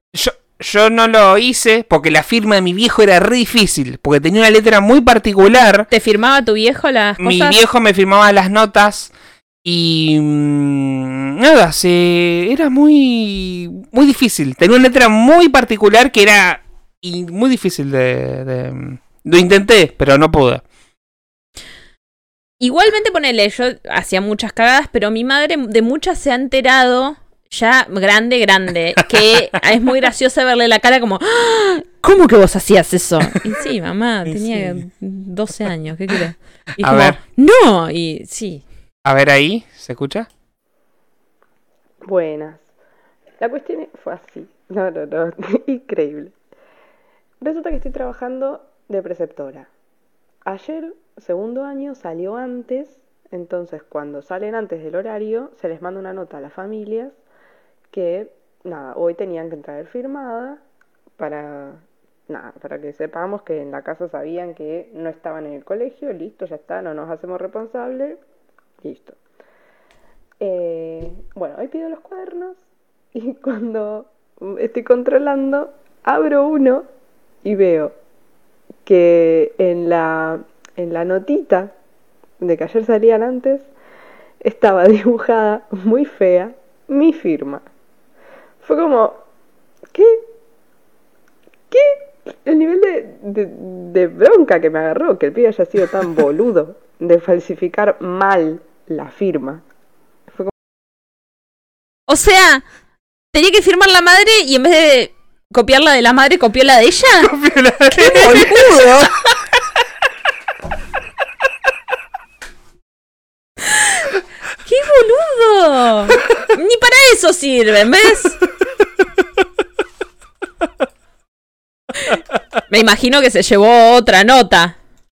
Yo, yo no lo hice porque la firma de mi viejo era re difícil. Porque tenía una letra muy particular. ¿Te firmaba tu viejo las cosas? Mi viejo me firmaba las notas Y mm, nada, se era muy muy difícil. Tenía una letra muy particular que era y muy difícil de, de- Lo intenté, pero no pude. Igualmente, ponele, yo hacía muchas cagadas, pero mi madre de muchas se ha enterado, ya grande, grande, que es muy graciosa verle la cara como, "¡Ah! ¿cómo que vos hacías eso? Y sí, mamá, tenía sí. 12 años, ¿qué querés? Y A como, ver. no, y sí. A ver ahí, ¿se escucha? Buenas. La cuestión es- fue así. No, no, no. Increíble. Resulta que estoy trabajando de preceptora. Ayer, segundo año, salió antes. Entonces, cuando salen antes del horario, se les manda una nota a las familias que, nada, hoy tenían que traer firmada para, nada, para que sepamos que en la casa sabían que no estaban en el colegio. Listo, ya está, no nos hacemos responsables. Listo. Eh, bueno, hoy pido los cuadernos y cuando estoy controlando, abro uno y veo que en la, en la notita de que ayer salían antes estaba dibujada muy fea mi firma. Fue como, ¿qué? ¿Qué? El nivel de, de, de bronca que me agarró, que el pibe haya sido tan boludo de falsificar mal la firma. O sea, tenía que firmar la madre y en vez de copiar la de la madre, copió la de ella. ¡Qué boludo! ¡Qué boludo! Ni para eso sirven, ¿ves? Me imagino que se llevó otra nota.